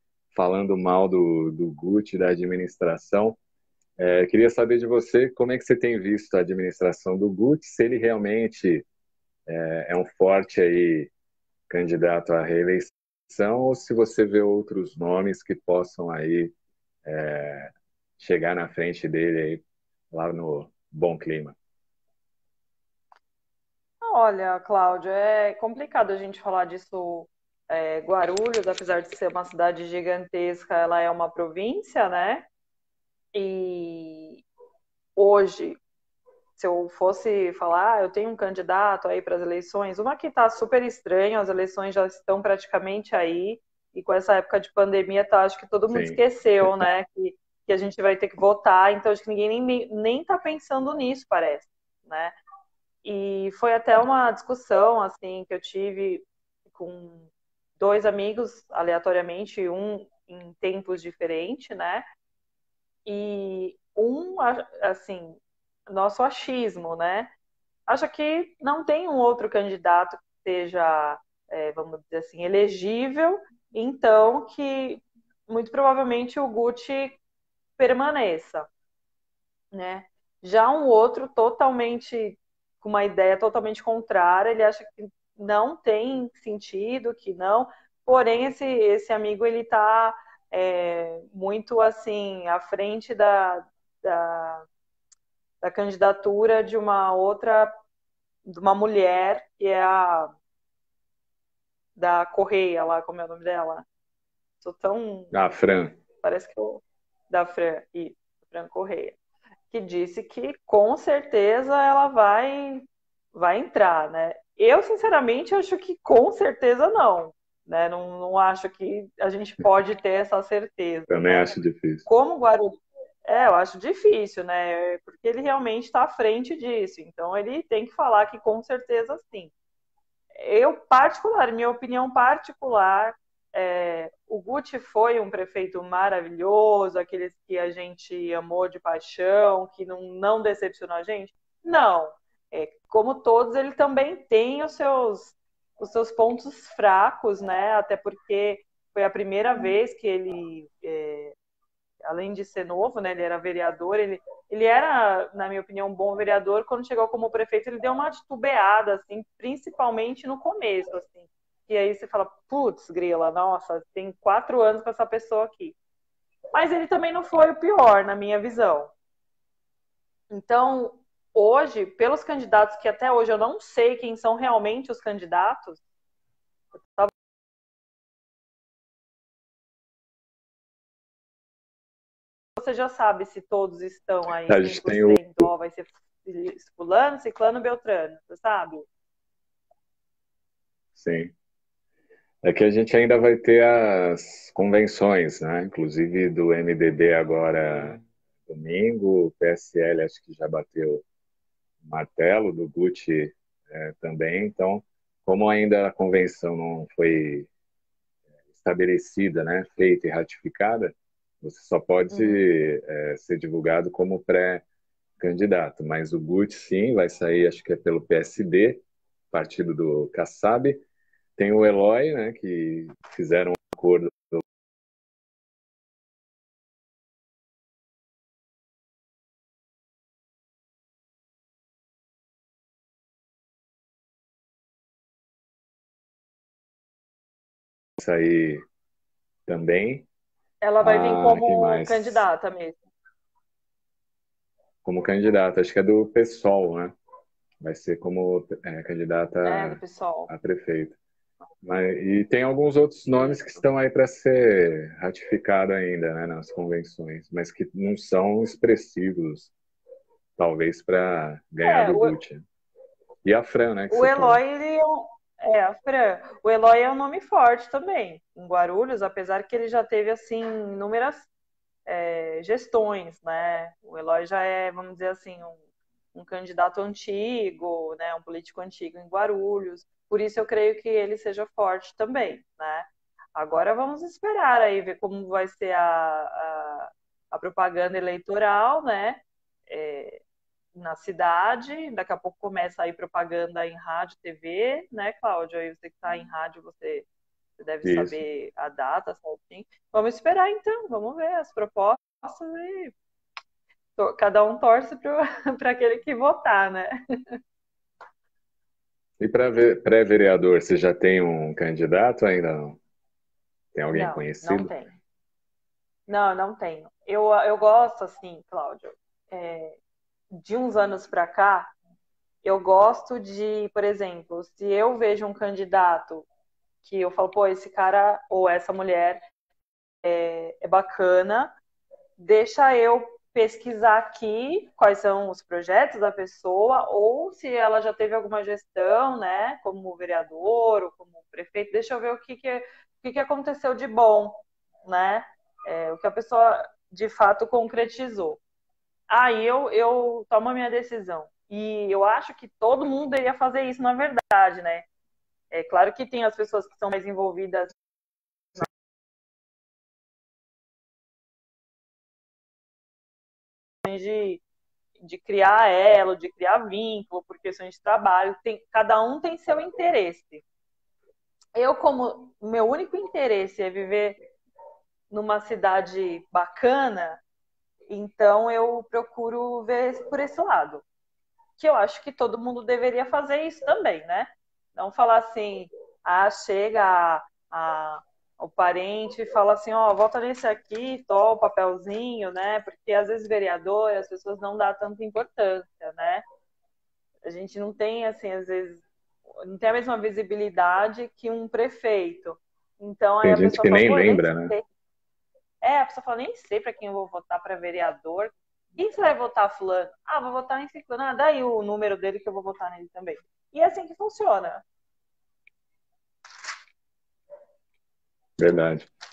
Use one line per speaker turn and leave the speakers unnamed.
falando mal do, do Gucci, da administração. É, queria saber de você como é que você tem visto a administração do Gucci, se ele realmente é, é um forte aí candidato à reeleição ou se você vê outros nomes que possam aí é, chegar na frente dele aí lá no bom clima.
Olha, Cláudio, é complicado a gente falar disso é, Guarulhos, apesar de ser uma cidade gigantesca, ela é uma província, né? E hoje, se eu fosse falar, ah, eu tenho um candidato aí para as eleições, uma que está super estranho, as eleições já estão praticamente aí, e com essa época de pandemia, tá, acho que todo mundo Sim. esqueceu, né? Que, que a gente vai ter que votar, então acho que ninguém nem, nem tá pensando nisso, parece, né? E foi até uma discussão, assim, que eu tive com dois amigos, aleatoriamente, um em tempos diferentes, né? E um, assim, nosso achismo, né? Acha que não tem um outro candidato que seja, é, vamos dizer assim, elegível, então que muito provavelmente o Gucci permaneça, né? Já um outro totalmente com uma ideia totalmente contrária, ele acha que não tem sentido, que não. Porém, esse, esse amigo ele está é, muito assim à frente da, da, da candidatura de uma outra, de uma mulher que é a da Correia lá, como é o nome dela? Sou tão.
Da Fran.
Parece que eu. Da Fran, isso, Fran Correia. Que disse que com certeza ela vai, vai entrar, né? Eu, sinceramente, acho que com certeza não. Né? Não, não acho que a gente pode ter essa certeza.
Também né? acho difícil.
Como o Guarulhos. É, eu acho difícil, né? Porque ele realmente está à frente disso. Então ele tem que falar que com certeza sim. Eu, particular, minha opinião particular, é, o Gucci foi um prefeito maravilhoso, aqueles que a gente amou de paixão, que não, não decepcionou a gente? Não. É, como todos, ele também tem os seus, os seus pontos fracos, né? Até porque foi a primeira vez que ele, é, além de ser novo, né? Ele era vereador, ele, ele era, na minha opinião, um bom vereador. Quando chegou como prefeito, ele deu uma titubeada, assim, principalmente no começo, assim. E aí você fala, putz, grila, nossa, tem quatro anos com essa pessoa aqui. Mas ele também não foi o pior, na minha visão. Então, hoje, pelos candidatos que até hoje eu não sei quem são realmente os candidatos, você já sabe se todos estão aí.
A gente tem o...
ó, vai ser fulano, ciclano, beltrano, você sabe?
Sim. É que a gente ainda vai ter as convenções, né? Inclusive do MDB agora domingo, o PSL acho que já bateu martelo do Gucci é, também. Então, como ainda a convenção não foi estabelecida, né, feita e ratificada, você só pode uhum. é, ser divulgado como pré-candidato. Mas o Gucci, sim, vai sair, acho que é pelo PSD, partido do Kassab. Tem o Eloy, né, que fizeram um acordo sair também.
Ela vai vir ah, como candidata mesmo.
Como candidata, acho que é do PSOL, né? Vai ser como é, candidata
é,
a prefeito. Mas, e tem alguns outros nomes que estão aí para ser ratificado ainda, né, nas convenções, mas que não são expressivos, talvez, para ganhar é, do o... E a Fran, né?
o Eloy, ele é um é, Fran. O Eloy é um nome forte também, em Guarulhos, apesar que ele já teve, assim, inúmeras é, gestões, né? O Eloy já é, vamos dizer assim, um, um, candidato antigo, né? Um político antigo em Guarulhos. Por isso eu creio que ele seja forte também, né? Agora vamos esperar aí, ver como vai ser a, a, a propaganda eleitoral, né? É, na cidade, daqui a pouco começa a ir propaganda em rádio, TV, né, Cláudia? Aí você que está em rádio, você, você deve Isso. saber a data certinho. Vamos esperar então, vamos ver as propostas e cada um torce para aquele que votar, né?
E para pré-vereador, você já tem um candidato ainda não? Tem alguém
não,
conhecido?
Não tenho. Não, não tenho. Eu, eu gosto, assim, Cláudio, é, de uns anos para cá, eu gosto de, por exemplo, se eu vejo um candidato que eu falo, pô, esse cara ou essa mulher é, é bacana, deixa eu pesquisar aqui quais são os projetos da pessoa, ou se ela já teve alguma gestão, né, como vereador ou como prefeito, deixa eu ver o que, que, o que, que aconteceu de bom, né, é, o que a pessoa de fato concretizou. Aí eu, eu tomo a minha decisão. E eu acho que todo mundo deveria fazer isso, na verdade, né? É claro que tem as pessoas que são mais envolvidas de, de criar elo, de criar vínculo, por questões de trabalho, tem, cada um tem seu interesse. Eu, como meu único interesse é viver numa cidade bacana, então eu procuro ver por esse lado. Que eu acho que todo mundo deveria fazer isso também, né? Não falar assim, ah, chega a, a o parente fala assim, ó, oh, volta nesse aqui, toma o papelzinho, né? Porque às vezes vereador, as pessoas não dão tanta importância, né? A gente não tem, assim, às vezes, não tem a mesma visibilidade que um prefeito. Então,
tem gente que nem lembra, né?
É, a pessoa fala, nem sei para quem eu vou votar para vereador. Quem você vai votar, fulano? Ah, vou votar em ciclano. Ah, daí o número dele que eu vou votar nele também. E é assim que funciona.
Verdade.